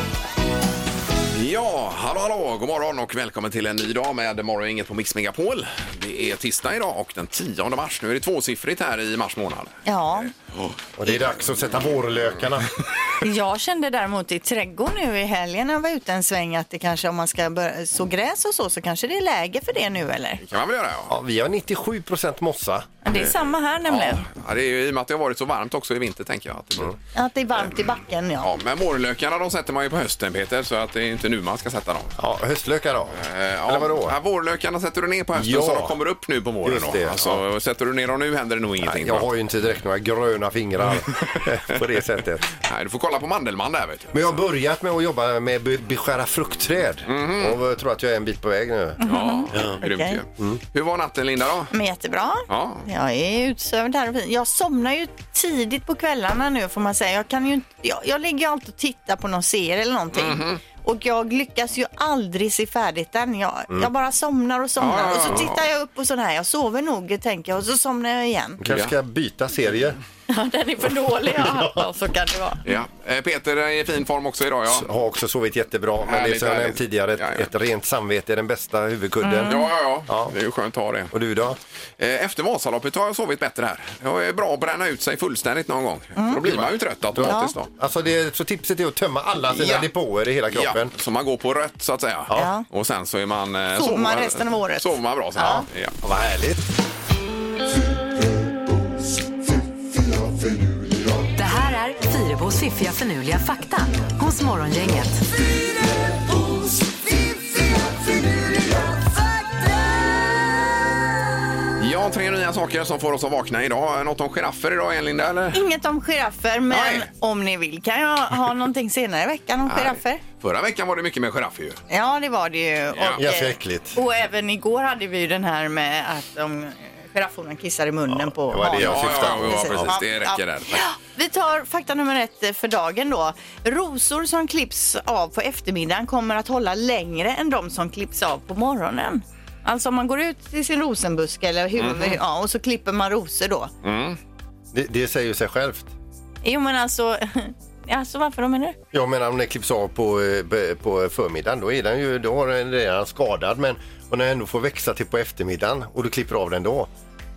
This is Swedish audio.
Ja, hallå hallå, god morgon och välkommen till en ny dag med Morgongänget på Mix Megapol. Det är tisdag idag och den 10 mars. Nu är det tvåsiffrigt här i mars månad. Ja, Och det är dags att sätta vårlökarna. jag kände däremot i trädgården nu i helgen när jag var ute en sväng att det kanske om man ska börja så gräs och så så kanske det är läge för det nu eller? Det kan man väl göra? Ja. Ja, vi har 97 procent mossa. Men Det är samma här nämligen. Ja, det är ju i och med att det har varit så varmt också i vinter tänker jag. Att det Mm. blir. Att det är varmt i backen ja. Ja, men vårlökarna de sätter man ju på hösten Peter, så att det är inte nu man ska sätta dem. Ja, höstlökar då. Eh, Ja, Eller vadå? Ja, vårlökarna sätter du ner på hösten Ja. så de kommer upp nu på våren. Just då. det, Alltså, ja. Sätter du ner dem nu händer det nog ingenting. Nej, jag har ju inte direkt några gröna fingrar på det sättet. Nej, du får kolla på Mandelmann där vet du. Men jag har börjat med att jobba med be- beskära fruktträd och jag tror att jag är en bit på väg nu. Mhm. Ja, grymt Okej. ju. Hur var natten Linda Mm. då? Men jättebra. Ja. Jag är utsövd här. och fin. Jag somnar ju tidigt på kvällarna nu får man säga. Jag, kan ju, inte- jag, jag ligger ju alltid och tittar på någon serie eller någonting. Mhm. Och jag lyckas ju aldrig se färdigt den. Jag, jag bara somnar och somnar. Mm. Ja, ja, ja, och så ja. tittar jag upp och så här. Jag sover nog tänker jag och så somnar jag igen. Kanske ska jag byta serie. Ja, den är för dålig. Ja. så kan det vara. Ja. Eh, Peter är i fin form också idag ja. Har också sovit jättebra, men det är Härligt, som jag härligt. nämnt tidigare, ett, Ja, ja. ett rent samvete är den bästa huvudkudden. Ja, ja, ja. Ja. Det är ju skönt att ha det. Och du då? Eh, Efter Vasaloppet har jag sovit bättre här. Det är bra att bränna ut sig fullständigt någon gång. Mm. Då blir man ju trött automatiskt då. Alltså det är, så tipset är att tömma alla sina Ja. depåer i hela Ja, kroppen. så man går på rött så att säga. Ja. Och sen så är man... eh, Sover man resten av året. Sover man bra sen. Ja. Ja. Vad härligt. Det här är Fyrebos fiffiga förnuliga fakta hos Morgongänget. ja, tre nya saker som får oss att vakna idag. Något om giraffer idag, Elin? där, Eller? Inget om giraffer, men Nej. om ni vill kan jag ha någonting senare i veckan om giraffer. Nej. Förra veckan var det mycket med giraffer ju. Ja, det var det ju. Och, Ja, eh, så äckligt. och även igår hade vi ju den här med att de eh, girafforna kissar i munnen på det var det jag hanen. syftade på. Ja, ja, precis. Det räcker där. Vi tar fakta nummer ett eh, för dagen då. Rosor som klipps av på eftermiddagen kommer att hålla längre än de som klipps av på morgonen. Alltså om man går ut till sin rosenbuske eller hur, Mhm. ja, och så klipper man rosor då. Det, det säger ju sig självt. Jo men alltså, alltså varför de är det? Jag menar om den klipps av på, eh, b- på förmiddagen då är den ju då är den redan skadad men och när den ändå får växa till på eftermiddagen och du klipper av den då.